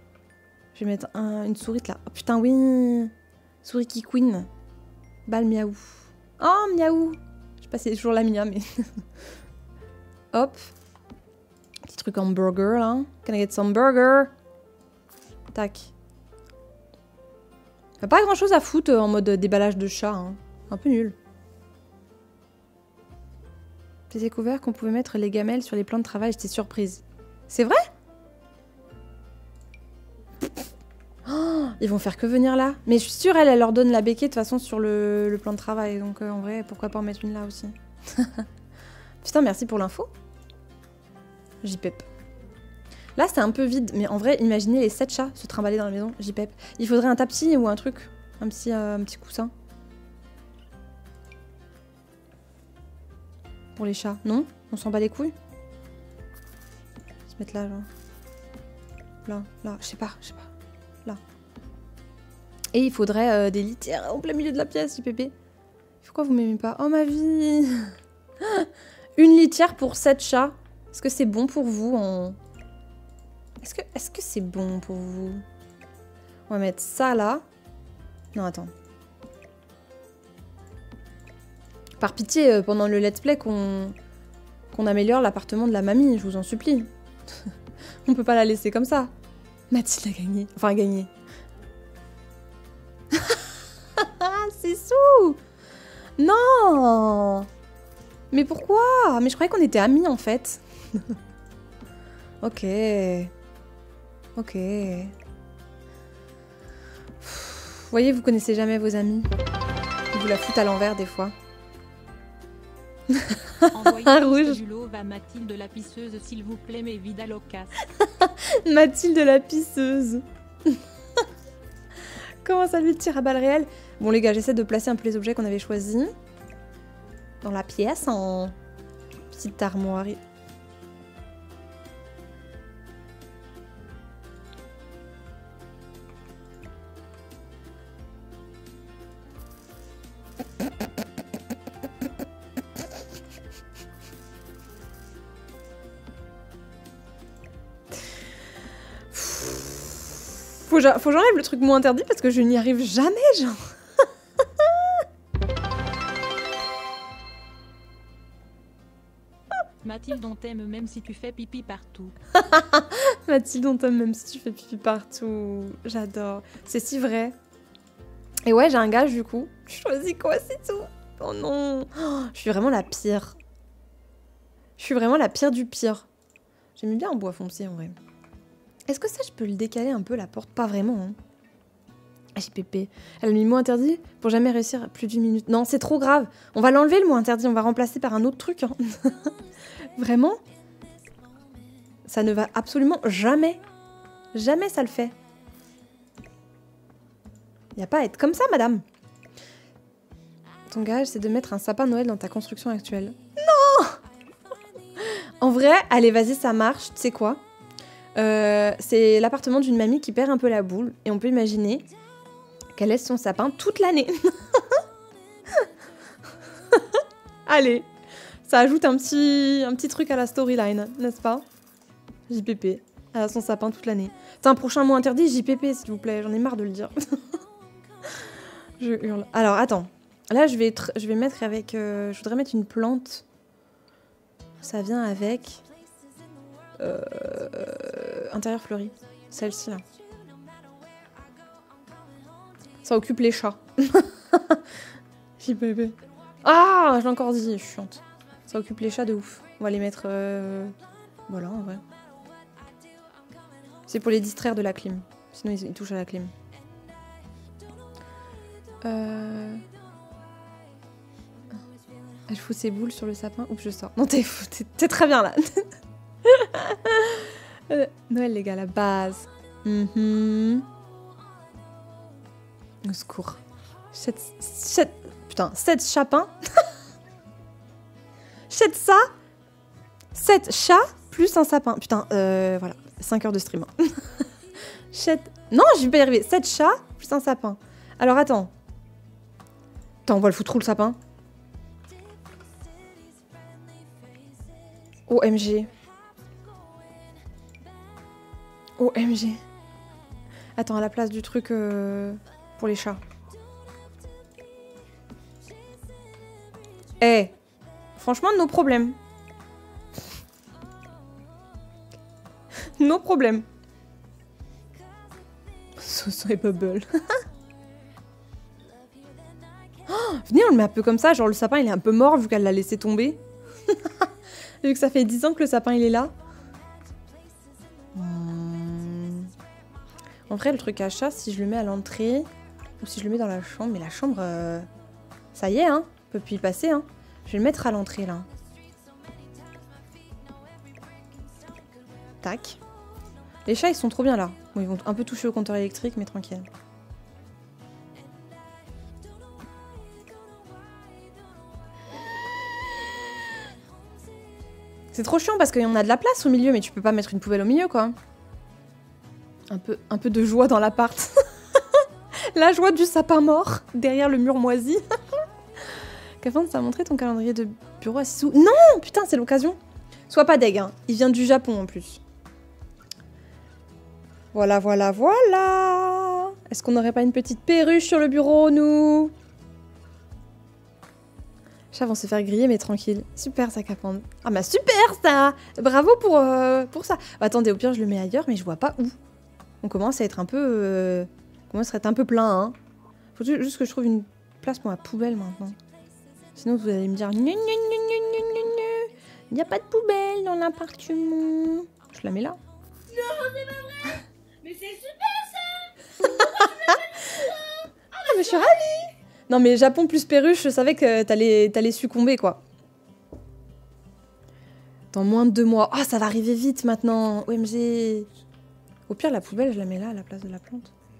Je vais mettre un- une souris là. Oh putain, oui Souris qui queen. Balle miaou. Oh, miaou c'est toujours la mia, mais... Hop. Petit truc en burger, là. Can I get some burger? Tac. Pas grand chose à foutre euh, en mode déballage de chat. Hein. Un peu nul. J'ai découvert qu'on pouvait mettre les gamelles sur les plans de travail, j'étais surprise. C'est vrai? Ils vont faire que venir là. Mais je suis sûre, elle, elle leur donne la béquille de toute façon sur le, le plan de travail. Donc euh, en vrai, pourquoi pas en mettre une là aussi Putain, merci pour l'info. JPEP. Là, c'est un peu vide, mais en vrai, imaginez les 7 chats se trimballer dans la maison. JPEP. Il faudrait un tapis ou un truc. Un petit, euh, un petit coussin. Pour les chats. Non? On s'en bat les couilles? Se mettre là, genre. Là, là. Je sais pas, je sais pas. Et il faudrait euh, des litières en plein milieu de la pièce, JPP. Pourquoi vous m'aimez pas? Oh, ma vie Une litière pour 7 chats? Est-ce que c'est bon pour vous. Est-ce que c'est bon pour vous? On va mettre ça là. Non, attends. Par pitié, euh, pendant le let's play, qu'on qu'on améliore l'appartement de la mamie, je vous en supplie. On peut pas la laisser comme ça. Mathilde a gagné. Enfin, a gagné. C'est sous Non Mais pourquoi? Mais je croyais qu'on était amis, en fait. ok. Ok. Vous voyez, vous connaissez jamais vos amis. Ils vous la foutent à l'envers des fois. Un rouge. Mathilde la pisseuse, s'il vous plaît, mais. Mathilde la pisseuse. Comment ça lui tire à balles réelles Bon les gars, j'essaie de placer un peu les objets qu'on avait choisis dans la pièce en petite armoire. Faut, j'enlève le truc mot interdit parce que je n'y arrive jamais, genre. Mathilde, on t'aime même si tu fais pipi partout. Mathilde, on t'aime même si tu fais pipi partout. J'adore. C'est si vrai. Et ouais, j'ai un gage du coup. Je choisis quoi, c'est tout? Oh non. Oh, je suis vraiment la pire. Je suis vraiment la pire du pire. J'aime bien en bois foncé en vrai. Est-ce que ça, je peux le décaler un peu la porte? Pas vraiment. Hein. Pépé. Elle a mis mot interdit pour jamais réussir plus d'une minute. Non, c'est trop grave. On va l'enlever le mot interdit. On va remplacer par un autre truc. hein. vraiment? Ça ne va absolument jamais. Jamais ça le fait. Y a pas à être comme ça, madame. Ton gage, c'est de mettre un sapin Noël dans ta construction actuelle. Non En vrai, allez, vas-y, ça marche. Tu sais quoi? Euh, C'est l'appartement d'une mamie qui perd un peu la boule. Et on peut imaginer qu'elle laisse son sapin toute l'année. allez, ça ajoute un petit, truc à la storyline, n'est-ce pas? JPP. Elle a son sapin toute l'année. Un prochain mot interdit, JPP, s'il vous plaît. J'en ai marre de le dire. je hurle. Alors, attends. Là, je vais, je vais mettre avec... euh, je voudrais mettre une plante. Ça vient avec... euh, intérieur fleuri. Celle-ci, là. Ça occupe les chats. JPP. Ah, je l'ai encore dit, je suis chiante. Ça occupe les chats de ouf. On va les mettre... euh, Voilà, en vrai. C'est pour les distraire de la clim. Sinon, ils, ils touchent à la clim. Euh... Elle fout ses boules sur le sapin. Oups, je sors. Non, t'es très bien là. Noël, les gars, la base. Mhm. Au secours. Sept- putain, 7 chapins. 7 ça. 7 chats plus un sapin. Putain, euh, voilà. 5 heures de stream. hein. Sept- Non, je vais pas y arriver. 7 chats plus un sapin. Alors attends. Attends, on va le foutre où le sapin? OMG. OMG. Attends, à la place du truc euh, pour les chats. Eh, franchement, nos problèmes. nos problèmes. Soso et Bubble. Oh, venez, on le met un peu comme ça. Genre, le sapin, il est un peu mort vu qu'elle l'a laissé tomber. vu que ça fait 10 ans que le sapin, il est là. En vrai, le truc à chat, si je le mets à l'entrée ou si je le mets dans la chambre, mais la chambre, euh, ça y est, hein, on peut plus y passer. Hein. Je vais le mettre à l'entrée là. Tac. Les chats, ils sont trop bien là. Bon, ils vont un peu toucher au compteur électrique, mais tranquille. C'est trop chiant parce qu'on a de la place au milieu, mais tu peux pas mettre une poubelle au milieu, quoi. Un peu, de joie dans l'appart. la joie du sapin mort derrière le mur moisi. Kafan, ça a montré ton calendrier de bureau à 6 sous. Non Putain, c'est l'occasion. Sois pas deg, hein. Il vient du Japon en plus. Voilà, voilà, voilà. Est-ce qu'on n'aurait pas une petite perruche sur le bureau, nous? Chat vont se faire griller, mais tranquille. Super, ça capande. Ah bah super, ça Bravo pour, euh, ça. Bah, attendez, au pire, je le mets ailleurs, mais je vois pas où. On commence à être un peu... Euh... On commence à être un peu plein, hein. Faut ju- juste que je trouve une place pour la poubelle, maintenant. Sinon, vous allez me dire... Il n'y a pas de poubelle dans l'appartement. Je la mets là. Mais c'est super Ah, mais je suis ravie Non, mais Japon plus perruche, je savais que t'allais t'allais succomber, quoi. Dans moins de deux mois. Ah, ça va arriver vite maintenant. OMG. Au pire, la poubelle, je la mets là, à la place de la plante.